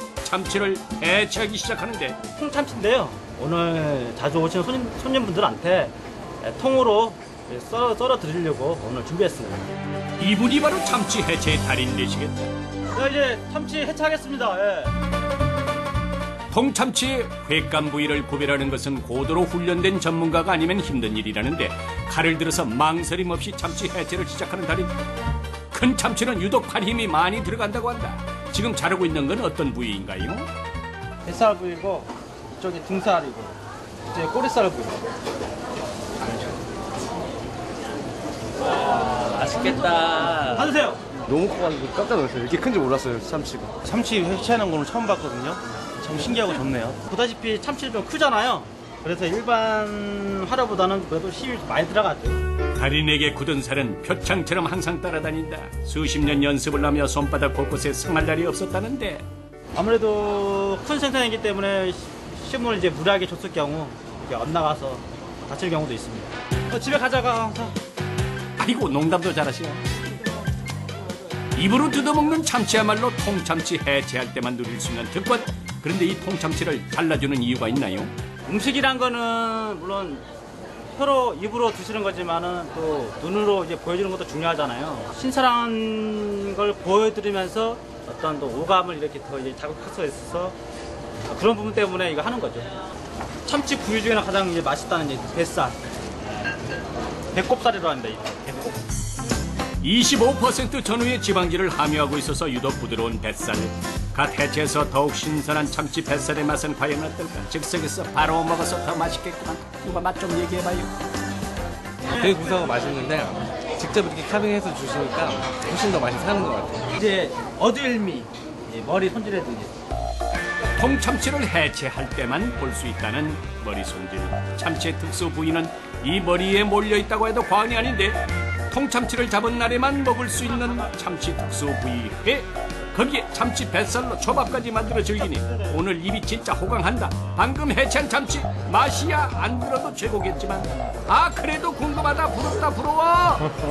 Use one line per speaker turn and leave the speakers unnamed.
참치를 해체하기 시작하는데
통참치인데요. 오늘 자주 오시는 손님, 손님분들한테 통으로 썰어, 썰어 드리려고 오늘 준비했습니다.
이분이 바로 참치 해체의 달인이시겠다.
자, 이제 참치 해체하겠습니다. 예.
통참치의 횟감 부위를 구별하는 것은 고도로 훈련된 전문가가 아니면 힘든 일이라는데 칼을 들어서 망설임 없이 참치 해체를 시작하는 달인. 큰 참치는 유독 팔 힘이 많이 들어간다고 한다. 지금 자르고 있는 건 어떤 부위인가요?
뱃살 부위고 이쪽이 등살이고 이제 꼬리살 부위.
맛있겠다.
받으세요.
너무 커가지고 깜짝 놀랐어요. 이렇게 큰지 몰랐어요, 참치가.
참치 해체하는 거는 처음 봤거든요. 참 신기하고 좋네요. 보다시피 참치는 좀 크잖아요. 그래서 일반 화로보다는 그래도 힘이 많이 들어갔죠.
달인에게 굳은 살은 표창처럼 항상 따라다닌다. 수십 년 연습을 하며 손바닥 곳곳에 상할 날이 없었다는데
아무래도 큰 생산이기 때문에 식물을 이제 무리하게 줬을 경우 이렇게 엇나가서 다칠 경우도 있습니다. 어, 집에 가져가.
아이고 농담도 잘하시오. 입으로 뜯어먹는 참치야말로 통참치 해체할 때만 누릴 수 있는 특권. 그런데 이 통참치를 잘라주는 이유가 있나요?
음식이란 거는 물론 혀로 입으로 드시는 거지만은 또 눈으로 이제 보여주는 것도 중요하잖아요. 신선한 걸 보여드리면서 어떤 또 오감을 이렇게 더 이제 자극할 수 있어서 그런 부분 때문에 이거 하는 거죠. 참치 부위 중에는 가장 이제 맛있다는 이제 뱃살. 배꼽살이라고 합니다. 배꼽.
25% 전후의 지방질을 함유하고 있어서 유독 부드러운 뱃살. 갓 해체해서 더욱 신선한 참치 뱃살의 맛은 과연 어떨까? 즉석에서 바로 먹어서 더 맛있겠구만. 누가 맛 좀 얘기해봐요.
되게 구수하고 맛있는데 직접 이렇게 카빙해서 주시니까 훨씬 더 맛이 사는 것 같아요.
이제 어들미, 이 머리 손질해 드리
통참치를 해체할 때만 볼 수 있다는 머리 손질. 참치의 특수 부위는 이 머리에 몰려 있다고 해도 과언이 아닌데 통참치를 잡은 날에만 먹을 수 있는 참치 특수 부위 회. 거기에 참치 뱃살로 초밥까지 만들어 즐기니 오늘 입이 진짜 호강한다. 방금 해체한 참치 맛이야 안 들어도 최고겠지만 아 그래도 궁금하다 부럽다 부러워.